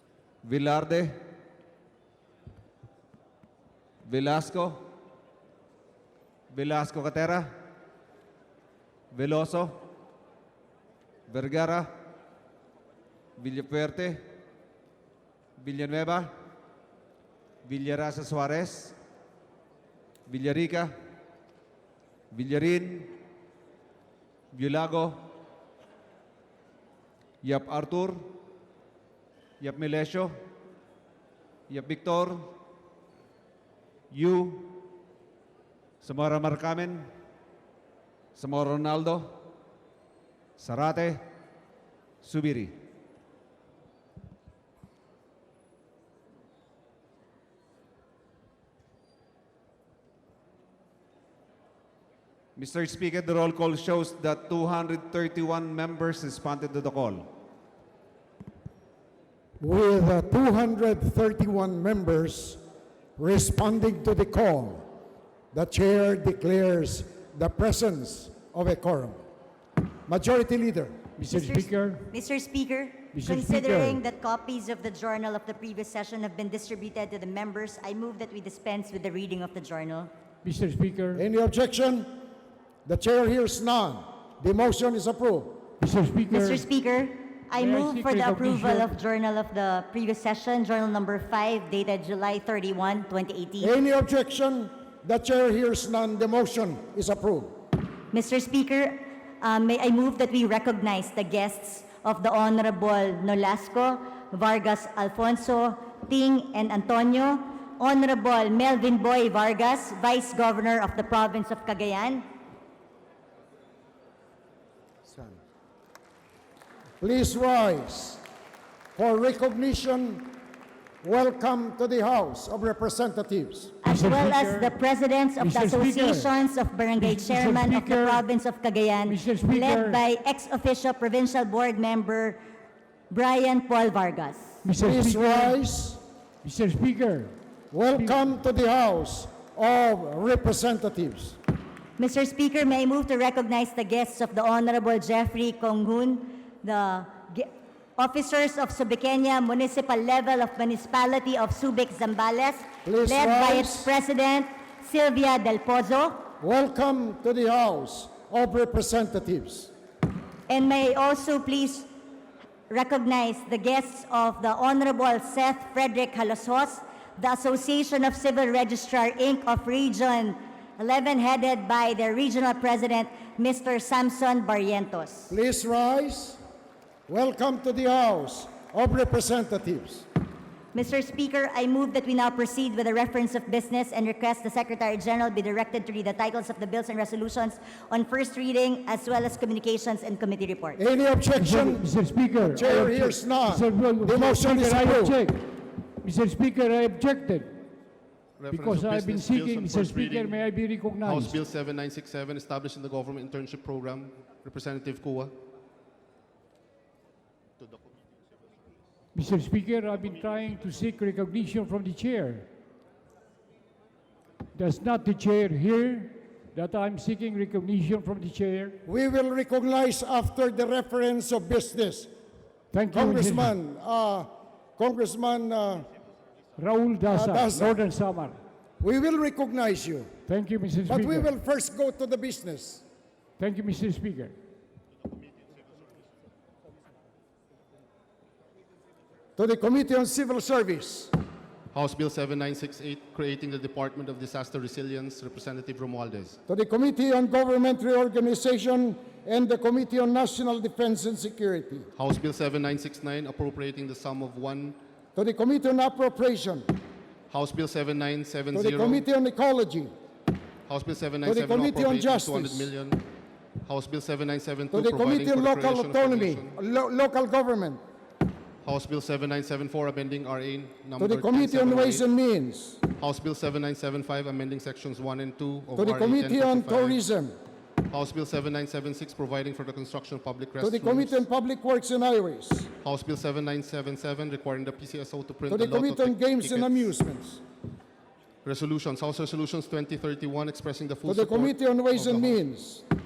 Velarde. Velasco. Velasco Catera. Veloso. Vergara. Villapuerte. Villanueva. Villarasa Suarez. Villarica. Villarin. Villago. Yap Arthur, Yap Melesio, Yap Victor, Yu, Samora Marcamen, Samora Ronaldo, Sarate, Subiri. Mr. Speaker, the roll call shows that 231 members responded to the call. with uh, 231 members responding to the call, the chair declares the presence of a quorum. Majority Leader, Mr. S- Speaker, Mr. Speaker, Mr. Speaker. considering that copies of the journal of the previous session have been distributed to the members, I move that we dispense with the reading of the journal. Mr. Speaker, any objection? The chair hears none. The motion is approved. Mr. Speaker. Mr. Speaker, I May I move seek for the recognition? approval of journal of the previous session, journal number 5 dated July 31, 2018. Any objection? The chair hears none. The motion is approved. Mr. Speaker, uh, may I move that we recognize the guests of the Honorable Nolasco, Vargas Alfonso, Ting, and Antonio, Honorable Melvin Boy Vargas, Vice Governor of the Province of Cagayan, Please rise for recognition. Welcome to the House of Representatives. as Mr. well as Speaker. the presidents of the Mr. Speaker. associations of barangay Mr. chairman of the Speaker. province of Cagayan, Mr. led Speaker. by ex-official provincial board member Brian Paul Vargas. Mr. Please Speaker, rise. Mr. Speaker, Welcome to the House of Representatives. Mr. Speaker, may I move to recognize the guests of the Honorable Jeffrey Konghun, the ge- officers of Subiqueña Municipal Level of Municipality of Subic, Zambales, Please led by rise. its president Silvia Del Pozo, Welcome to the House of Representatives. And may I also please recognize the guests of the Honorable Seth Frederick Halosos, the Association of Civil Registrar, Inc. of Region 11, headed by their regional president, Mr. Samson Barrientos. Please rise. Welcome to the House of Representatives. Mr. Speaker, I move that we now proceed with the reference of business and request the Secretary General be directed to read the titles of the bills and resolutions on first reading as well as communications and committee reports. Any objection? Mr. Speaker. Chair I object- hears none. Mr. Speaker, The motion is I approved. object. Mr. Speaker, I objected because I've been seeking, Mr. Mr. Speaker, may I be recognized? House Bill 7967, establishing the government internship program, Representative Kua. Mr. Speaker, I've been trying to seek recognition from the chair. Does not the chair hear that I'm seeking recognition from the chair? We will recognize after the reference of business. Thank you. Congressman, uh, Congressman, uh, Raul Dasa, Ah, Dasa. Northern Samar. we will recognize you, Thank you, Mr. Speaker. but we will first go to the business. Thank you, Mr. Speaker. To the Committee on Civil Service. House Bill 7968, creating the Department of Disaster Resilience, Representative Romualdez. to the Committee on Government Reorganization and the Committee on National Defense and Security, House Bill 7969, appropriating the sum of one. to the Committee on Appropriation, House Bill to the 7970. Committee on Ecology, House Bill To the 797 Committee on appropriating 200 Justice. million. House Bill to 7972 the providing Committee for on the Local creation of a Autonomy, nation. lo- Local Government, House Bill 7974 amending RA to number the Committee on 1078. Ways and Means, House Bill 7975 amending sections 1 and 2 of to the RA Committee on 1055. Tourism, House Bill 7976 providing for the construction of public to restrooms. the Committee on Public Works and Highways, House Bill 7977 requiring the PCSO to print to the the Committee on Games and Amuse. Amusements, Resolutions, House Resolutions 2031 expressing the full to the support Committee on Ways of and the House. Means,